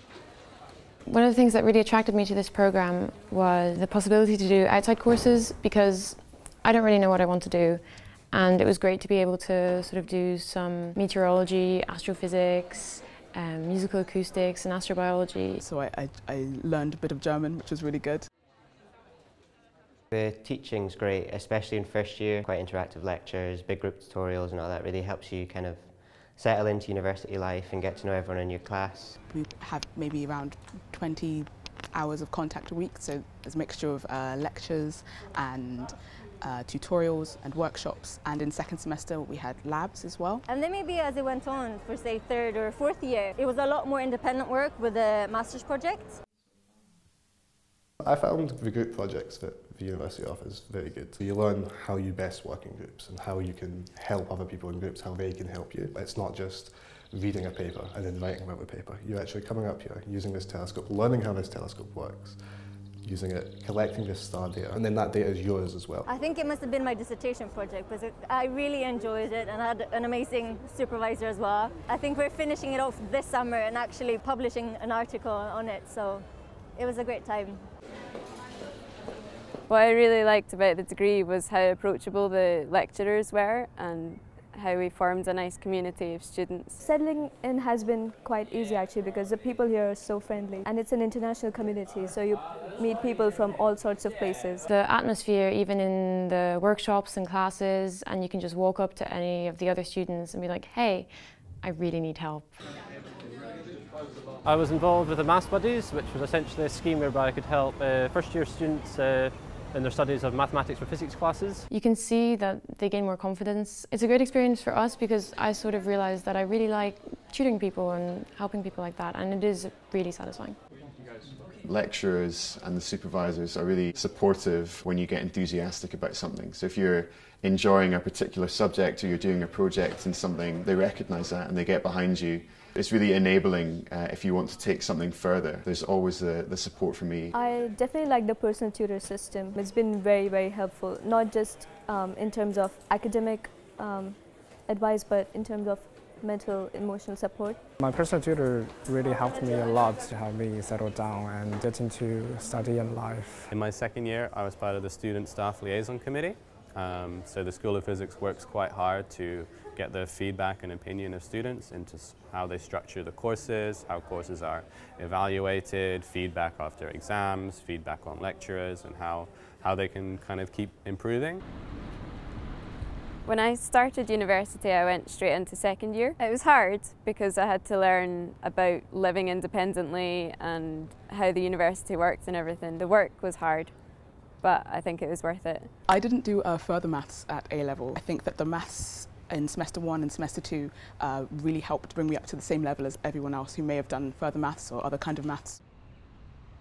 One of the things that really attracted me to this programme was the possibility to do outside courses because I don't really know what I want to do and it was great to be able to sort of do some meteorology, astrophysics, um, musical acoustics and astrobiology. So I, I, I learned a bit of German, which was really good. The teaching's great, especially in first year. Quite interactive lectures, big group tutorials and all that really helps you kind of settle into university life and get to know everyone in your class. We have maybe around 20 hours of contact a week, so there's a mixture of uh, lectures and uh, tutorials and workshops and in second semester we had labs as well. And then maybe as it went on for say third or fourth year, it was a lot more independent work with the master's project. I found the group projects that the university offers very good. You learn how you best work in groups and how you can help other people in groups, how they can help you. It's not just reading a paper and then writing about the paper. You're actually coming up here, using this telescope, learning how this telescope works, using it, collecting this star data, and then that data is yours as well. I think it must have been my dissertation project because I really enjoyed it and I had an amazing supervisor as well. I think we're finishing it off this summer and actually publishing an article on it, so it was a great time. What I really liked about the degree was how approachable the lecturers were and how we formed a nice community of students. Settling in has been quite easy actually because the people here are so friendly and it's an international community so you meet people from all sorts of places. The atmosphere even in the workshops and classes and you can just walk up to any of the other students and be like hey I really need help. I was involved with the Maths Buddies which was essentially a scheme whereby I could help uh, first year students uh, in their studies of mathematics or physics classes. You can see that they gain more confidence. It's a great experience for us because I sort of realised that I really like tutoring people and helping people like that and it is really satisfying. Lecturers and the supervisors are really supportive when you get enthusiastic about something. So if you're enjoying a particular subject or you're doing a project in something, they recognise that and they get behind you it's really enabling uh, if you want to take something further. There's always the, the support for me. I definitely like the personal tutor system. It's been very, very helpful, not just um, in terms of academic um, advice, but in terms of mental, emotional support. My personal tutor really helped me a lot to help me settle down and get into study and life. In my second year, I was part of the Student Staff Liaison Committee. Um, so the School of Physics works quite hard to get the feedback and opinion of students into how they structure the courses, how courses are evaluated, feedback after exams, feedback on lecturers, and how, how they can kind of keep improving. When I started university, I went straight into second year. It was hard because I had to learn about living independently and how the university worked and everything. The work was hard but I think it was worth it. I didn't do uh, further maths at A level. I think that the maths in semester one and semester two uh, really helped bring me up to the same level as everyone else who may have done further maths or other kind of maths.